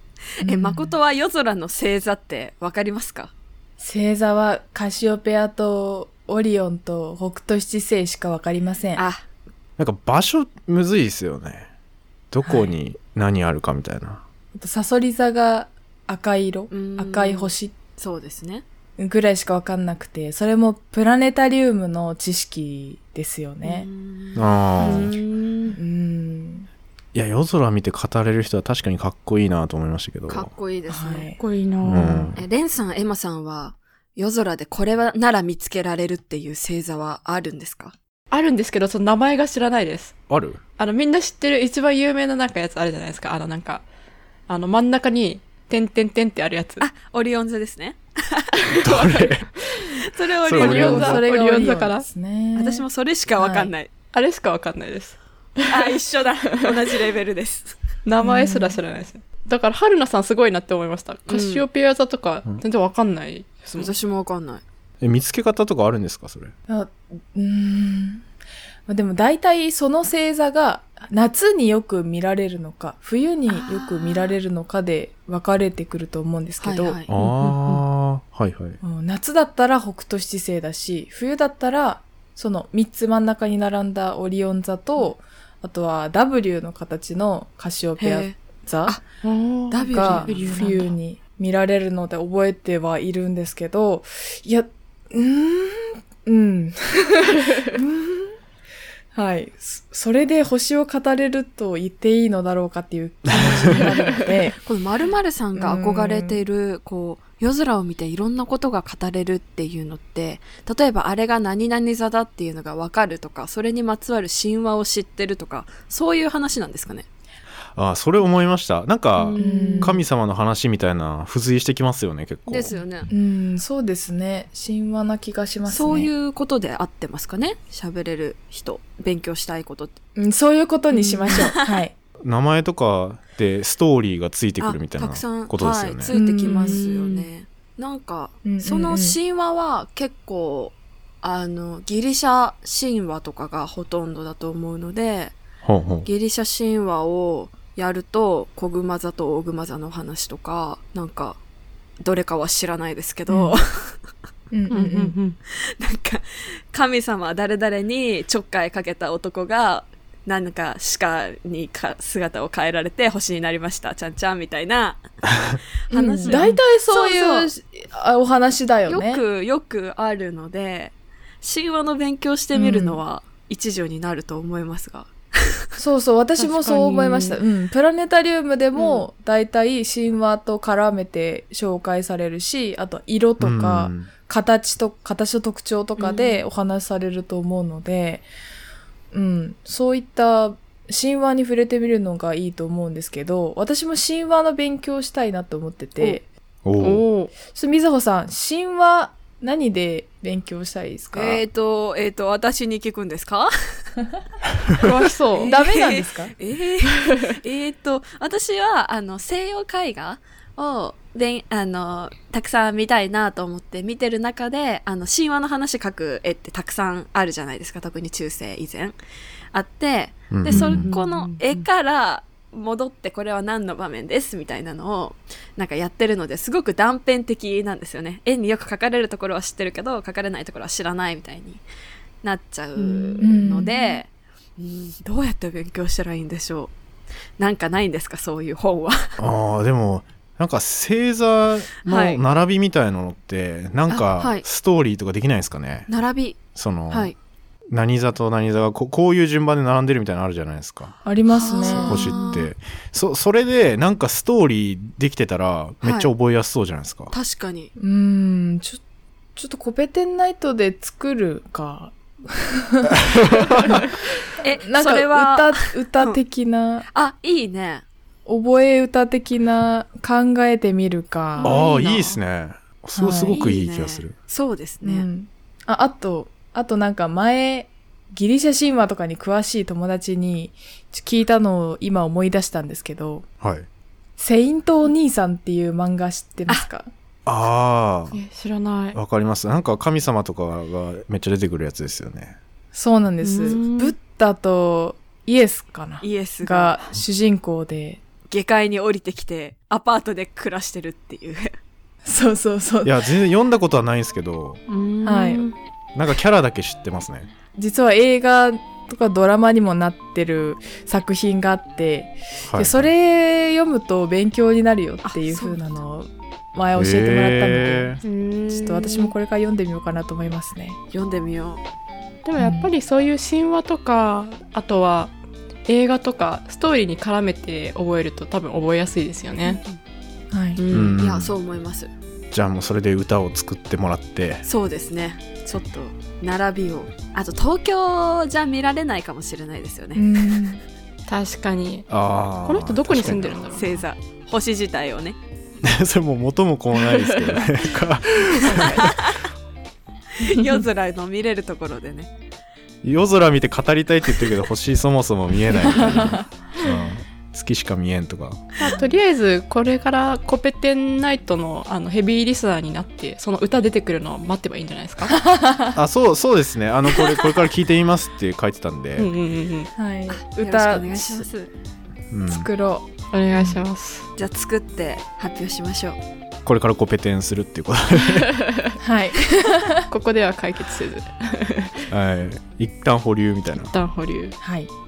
え、誠は夜空の星座ってわかりますか星座はカシオペアとオリオンと北斗七星しかわかりません。あ、なんか場所むずいですよね。どこに何あるかみたいな。あとサソリ座が赤色うーん赤い星そうですね。ぐらいしかわかんなくて、それもプラネタリウムの知識ですよね。ああ、いうんうん。や、夜空見て語れる人は確かにかっこいいなと思いましたけど。かっこいいですはね。い。こいいなうんえ、レンさん、エマさんは、夜空でこれはなら見つけられるっていう星座はあるんですかあるんですけど、その名前が知らないです。あるあの、みんな知ってる一番有名ななんかやつあるじゃないですか。あの、なんか、あの、真ん中に、てんてんてんってあるやつ。あ、オリオン座ですね。あれそれオそリれオリオオンン座座。それがオリオン座からですね。私もそれしかわかんない。あれしかわかんないです。あ、一 緒だ。同じレベルです。名前すら知らないですね。だから、春菜さんすごいなって思いました。カシオペア座とか、全然わかんないですも ん。私もわかんない。え見つけ方とかあるんですかそれあうーん。まあでも大体その星座が夏によく見られるのか、冬によく見られるのかで分かれてくると思うんですけど、はいはいああはいはいうん夏だったら北斗七星だし、冬だったらその3つ真ん中に並んだオリオン座と、あとは W の形のカシオペアへえ。座ああダービがュー冬に見られるので覚えてはいるんですけど、いや、うーん、うん。うーんはい。そそれで星を語れると言っていいのだろうかっていう気持ちになるので、この〇〇さんが憧れている、こう、夜空を見ていろんなことが語れるっていうのって、例えばあれが何々座だっていうのがわかるとか、それにまつわる神話を知ってるとか、そういう話なんですかね。あーそれ思いましたなんか うんうん神様の話みたいな付随してきますよね結構ですよね。うん、そうですね。神話な気がしますね。、そういううことで合ってますかね喋れる人、勉強したいことって。ん、そういうことにしましょう。はい。名前とかでストーリーがついてくるみたいなあこくさんとですよね、はい、ついてきますよね。なんか、うんうんうんその神話は結構、あの、ギリシャ神話とかがほとんどだと思うので、ほうほうギリシャ神話をやると、小熊座と大熊座の話とか、なんか、どれかは知らないですけど、うんうんうんううんん。うんうん。なんか、 神様誰々にちょっかいかけた男が、なんか鹿にか姿を変えられて星になりました、ちゃんちゃんみたいな話、うん大体そそういううあお話だよよね。く、よくあるので、神話の勉強してみるのは一助になると思いますが。そうそう、私もそう思いました。確うん。プラネタリウムでも、だいたい神話と絡めて紹介されるし、あと色とか、うん形と、形と特徴とかでお話しされると思うので、うん、そういった神話に触れてみるのがいいと思うんですけど、私も神話の勉強したいなと思ってて、おおおーちょっとみずほさん、神話何で勉強したいですか、えっ、と、えっ、と、私に聞くんですか詳しそう。ダメなんですかえええーっと、私は、あの、西洋絵画を、で、あの、たくさん見たいなと思って見てる中で、あの、神話の話書く絵ってたくさんあるじゃないですか、特に中世以前。あって、で、そこの絵から戻ってこれは何の場面ですみたいなのをなんかやってるのですごく断片的なんですよね。絵によく描かれるところは知ってるけど描かれないところは知らないみたいになっちゃうので、うんどうやって勉強したらいいんでしょう。なんかないんですかそういう本は。あーでもなんか星座はいの並びみたいなのってなんあはかいストーリーとかできないですかね、並び。その、はい。何座と何座がここういう順番で並んでるみたいなのあるじゃないですかありますね。あー星ってそそれでなんかストーリーできてたらめっちゃ覚えやすそうじゃないですか、確かに。うーん、ちょ、ちょっとコペテンナイトで作るか。え、なんそれは、か歌、歌的 な、あ、いいね。覚え歌的な考えてみるか。ああいいないいですねそれすごくいい気がする、ねそうですうね。ん。あ、あと、あとなんか前、ギリシャ神話とかに詳しい友達にちょ聞いたのを今思い出したんですけど、はいセイントお兄さんっていう漫画知ってますかああえ、知らない。わかります。なんか神様とかがめっちゃ出てくるやつですよね。そうなんです。うーんブッダとイエスかなイエスがが主人公で、下界に降りてきてアパートで暮らしてるっていう。そうそうそうい。や、全然読んだことはないんですけど、はいなんかキャラだけ知ってますね。実は映画とかドラマにもなってる作品があって、はでい。それ読むと勉強になるよっていう風なのを前教えてもらったので、えちちょっと私もこれから読んでみようかなと思いますね。 読んでみよでもやっぱりそういう神話とかあとは映画とかストーリーに絡めて覚えると多分覚えやすいですよね。はい、んう。いや、そう思います。じゃあもうそれで歌を作ってもらってそうですねちょっと並びをあと東京じゃ見られないかもしれないですよね、うん確かに。ああこの人どこに住んでるんだろう。星座星自体 をね それもう元も子もないですけどねか夜空の見れるところでね夜空見て語りたいって言ってるけど星そもそも見え ないみたいな、うん月しか見えんとかまあとりあえず、これからコペテンナイトのあのヘビーリスナーになって、その歌出てくるのを待ってばいいんじゃないですか。あそうそうですねあのこれこれから聞いてみますって書いてたんで、 うんうんうんはい歌歌お願いしますうん作ろううん。お願いします。じゃあ作って発表しましょうこれからコペテンするっていうこ はいここでは解決せず、とはい一旦保留みたいな一旦保留。はい